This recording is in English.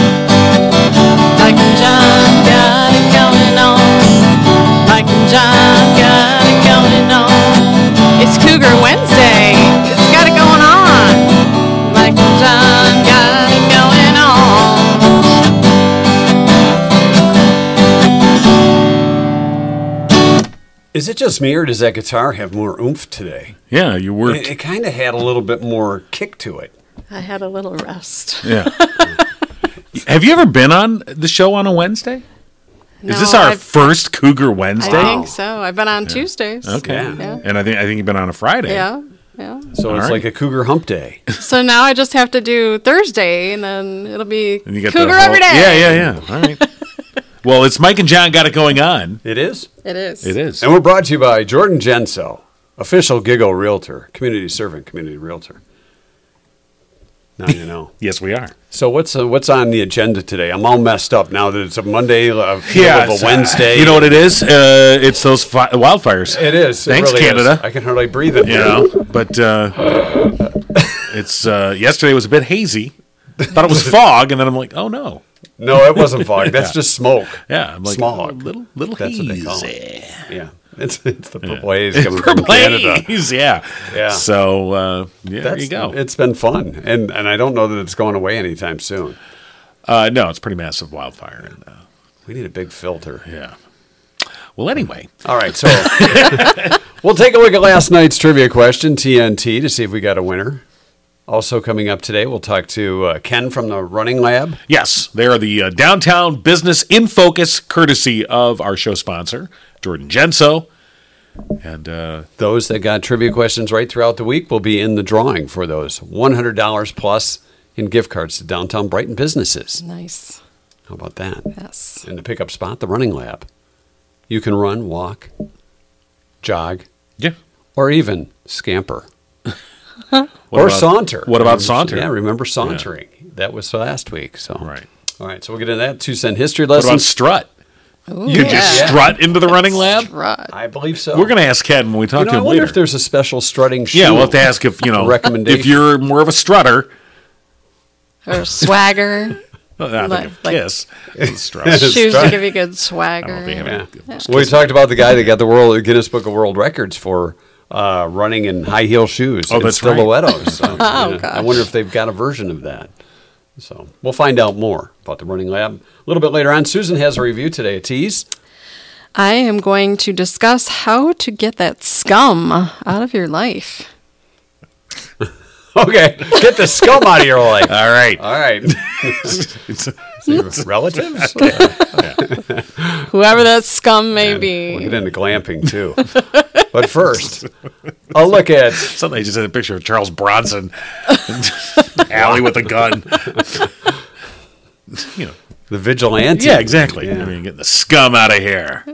Mike and John got it going on. Mike and John got it going on. It's Cougar Wednesday. It's got it going on. Mike and John got it going on. Is it just me or does that guitar have more oomph today? Yeah, you It, worked. it kind of had a little bit more kick to it. I had a little rest. Yeah. Have you ever been on the show on a Wednesday? Is this No, our I've- first Cougar I Wednesday? think so. I've been on Tuesdays. Okay. Yeah. Yeah. And I think I think you've been on a Friday. Yeah. Yeah. So All it's right. like a cougar hump day. So now I just have to do Thursday, and then it'll be And you got the Cougar whole- every day. Yeah, yeah, yeah. All right. well, it's Mike and John got it going on. It is. It is. It is. And we're brought to you by Jordan Genso, official Giggle Realtor, community servant, community realtor. Now you know. Yes, we are. So what's uh, what's on the agenda today? I'm all messed up now that it's a Monday, a feel of it's, a uh, Wednesday. you know what it is? Uh, it's those fi- wildfires. it is. It Thanks, really is. Canada. I can hardly breathe it. you know, but uh, it's uh, yesterday was a bit hazy. Thought it was fog, and then I'm like, oh no, No, it wasn't fog. That's just smoke. yeah, I'm like Smog. oh, little little That's what they hazy, call it. Yeah, it's it's the purple haze coming from purple Canada. haze, yeah, Yeah. So uh, yeah, there you go. It's been fun, and and I don't know that it's going away anytime soon. uh, no, it's a pretty massive wildfire, and, uh, We need a big filter. yeah. Well, anyway, All right, so we'll take a look at last night's trivia question, TNT, to see if we got a winner. Also coming up today, we'll talk to uh, Ken from the Running Lab. yes, they are the uh, downtown business in focus, courtesy of our show sponsor, Jordan Genso, and uh, Those that got trivia questions right throughout the week will be in the drawing for those $100 plus in gift cards to downtown Brighton businesses. Nice. How about that? Yes. And the pickup spot, the running lab. You can run, walk, jog, yeah. or even scamper What or about- saunter. What about saunter? Yeah, remember sauntering. That was last week. So Right. All right, so we'll get into that two cent history What about lessons. strut? You just Oh, Yeah. strut into the running lab. Strut. I believe so. We're gonna ask Ken when we talk You know, I to him wonder later. if there's a special strutting shoe. yeah, we'll have to ask if you know Recommendation. if you're more of a strutter. Or swagger. Well, I Like- think of like- kiss. It's strut. Shoes to give you good swagger. I'll be having Yeah. a- a- We talked about the guy that got the world Guinness Book of World Records for uh, running in high heel shoes. Oh, in that's right. stilettos. So, you know, I gosh. wonder if they've got a version of that. So we'll find out more about the running lab a little bit later on. Susan has a review today. A tease. I am going to discuss how to get that scum out of your life. Okay, get the scum out of your life. All right. All right, It's- relatives. Whoever that scum may We'll be. get into glamping too. But first, I'll look at Suddenly, just had a picture of Charles Bronson, alley with a gun. you know. the vigilante. Yeah, exactly. Yeah. I mean, get the scum out of here.